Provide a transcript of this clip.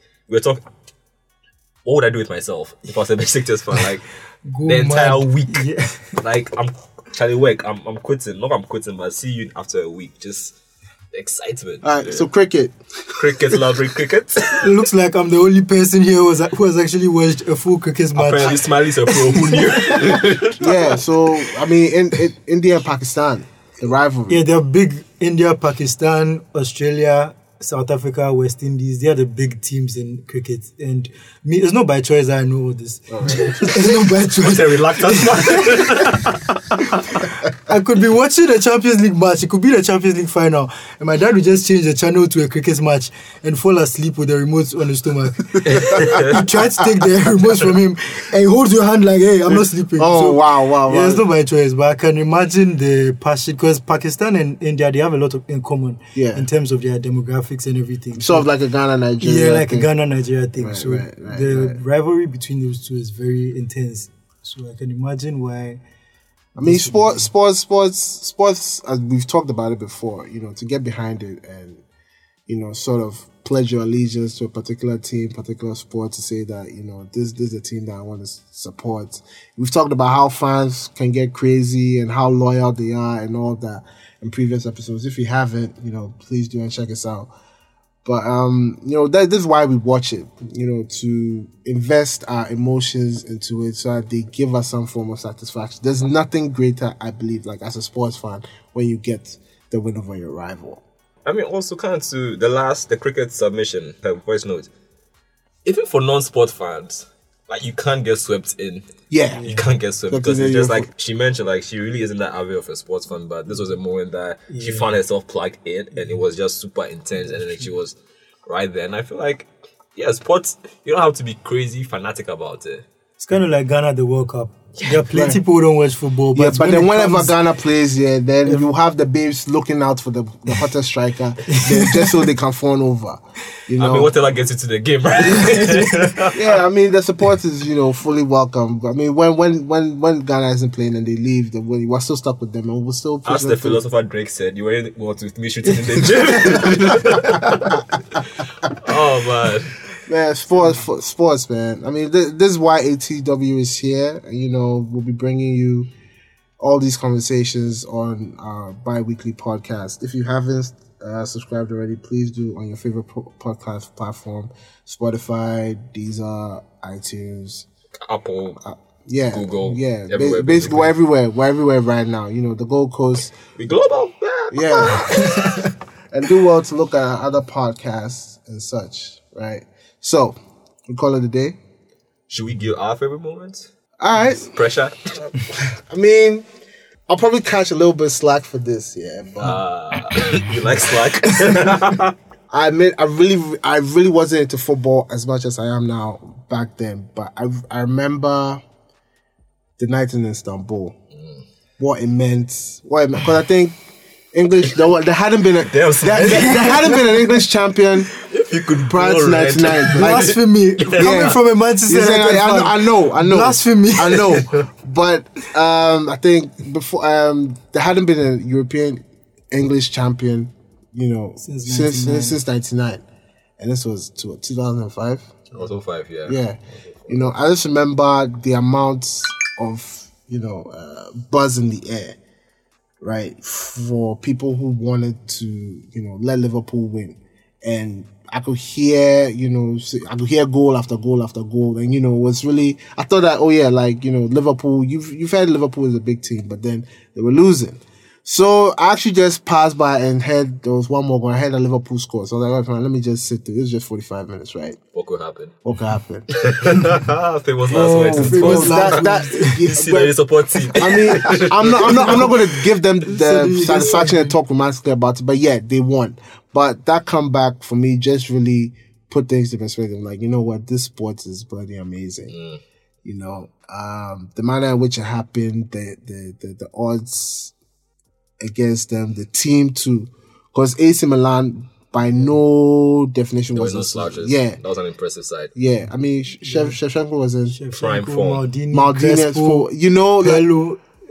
we're talking. What would I do with myself if I was a Besiktas fan? Like Go the entire mad. week. Yeah. Like I'm Charlie work. I'm I'm quitting. Not I'm quitting, but see you after a week. Just excitement. All right, so cricket. cricket, lottery, cricket. It looks like I'm the only person here who has, who has actually watched a full cricket match. Apparently, Smiley's a pro. Who knew? yeah, so I mean, in, in India and Pakistan, the rivalry. Yeah, they're big. India, Pakistan, Australia, South Africa, West Indies. They are the big teams in cricket. And me, it's not by choice I know all this. it's not by choice. a reluctant man. I could be watching a Champions League match. It could be the Champions League final, and my dad would just change the channel to a cricket match and fall asleep with the remote on his stomach. you try to take the remote from him, and he holds your hand like, "Hey, I'm not sleeping." Oh, wow, wow, Yeah, wow. it's not my choice, but I can imagine the passion because Pakistan and India they have a lot of in common. Yeah. in terms of their demographics and everything. Sort of like a Ghana Nigeria. yeah, like thing. a Ghana Nigeria thing. Right, so right, right, the rivalry between those two is very intense. So I can imagine why. I mean, sports, sports, sports, sports. As we've talked about it before, you know, to get behind it and you know, sort of pledge your allegiance to a particular team, particular sport, to say that you know this this is the team that I want to support. We've talked about how fans can get crazy and how loyal they are and all that in previous episodes. If you haven't, you know, please do and check us out. But um, you know, that this is why we watch it, you know, to invest our emotions into it so that they give us some form of satisfaction. There's nothing greater, I believe, like as a sports fan, when you get the win over your rival. I mean, also kind to the last, the cricket submission, the voice note. Even for non-sport fans, like you can't get swept in. Yeah. you can't get swept because it's just like she mentioned, like she really isn't that avid of a sports fan, but this was a moment that she found herself plugged in, and it was just super intense, and then she was right there. And I feel like, yeah, sports. You don't have to be crazy fanatic about it. It's kind of like Ghana the World Cup. There are plenty people who don't watch football, but, Yeah, but when then whenever comes- Ghana plays, yeah, then you have the babes looking out for the, the hottest striker, just so they can fawn over. You know, I mean, whatever gets you to the game, right? yeah, I mean the support is you know fully welcome. I mean when when when when Ghana isn't playing and they leave, then we- we're still stuck with them and we're still. As the through. philosopher Drake said, you weren't want to me shooting in the gym. oh man. Man, sports, sports, man. I mean, th- this is why ATW is here. You know, we'll be bringing you all these conversations on our bi-weekly podcast. If you haven't uh, subscribed already, please do on your favorite po- podcast platform: Spotify, Deezer, iTunes. Apple, Yeah, Google, yeah. Everywhere, basically, we're everywhere. We're everywhere right now. You know, the Gold Coast. we global. Yeah. and do well to look at other podcasts and such, right? So, we call it a day. Should we give our favorite moments? All right. Pressure. I mean, I'll probably catch a little bit of slack for this, yeah. But Uh, you like slack? I admit, I really, I really wasn't into football as much as I am now back then. But I, I remember the night in Istanbul. What it meant. What. Because I think English. There, there hadn't been a there, there, there hadn't been an English champion you could prior to blow red. '99. Like, Blasphemy. Coming from a Manchester United I, I, know, fan. I know, I know. Blasphemy. I know. But um, I think before um, there hadn't been a European English champion, you know, Since since 99. since, since '99, and this was two, 2005. Also yeah. Yeah, you know, I just remember the amount of you know uh, buzz in the air, right, for people who wanted to you know let Liverpool win, and I could hear you know I could hear goal after goal after goal, and you know it was really I thought that oh yeah like you know Liverpool you've you've had Liverpool is a big team, but then they were losing. So I actually just passed by and heard there was one more going. I heard a Liverpool score. So I was like, "Right, let me just sit through. It was just 45 minutes, right? What could happen? What could happen? famous last Oh, words. famous last that, You see that you support team. I mean, I'm not, I'm not, I'm not going to give them the satisfaction and talk romantically about it, but yeah, they won. But that comeback for me just really put things in perspective. Like, you know what, this sport is bloody amazing. You know, um, the manner in which it happened, the the the, the odds against them, the team too, because AC Milan by no definition There were was no slouches. Yeah, That was an impressive side. yeah. I mean, Shev Shevchenko was in Prime form. Maldini, Maldini, Crespo, for you know, like,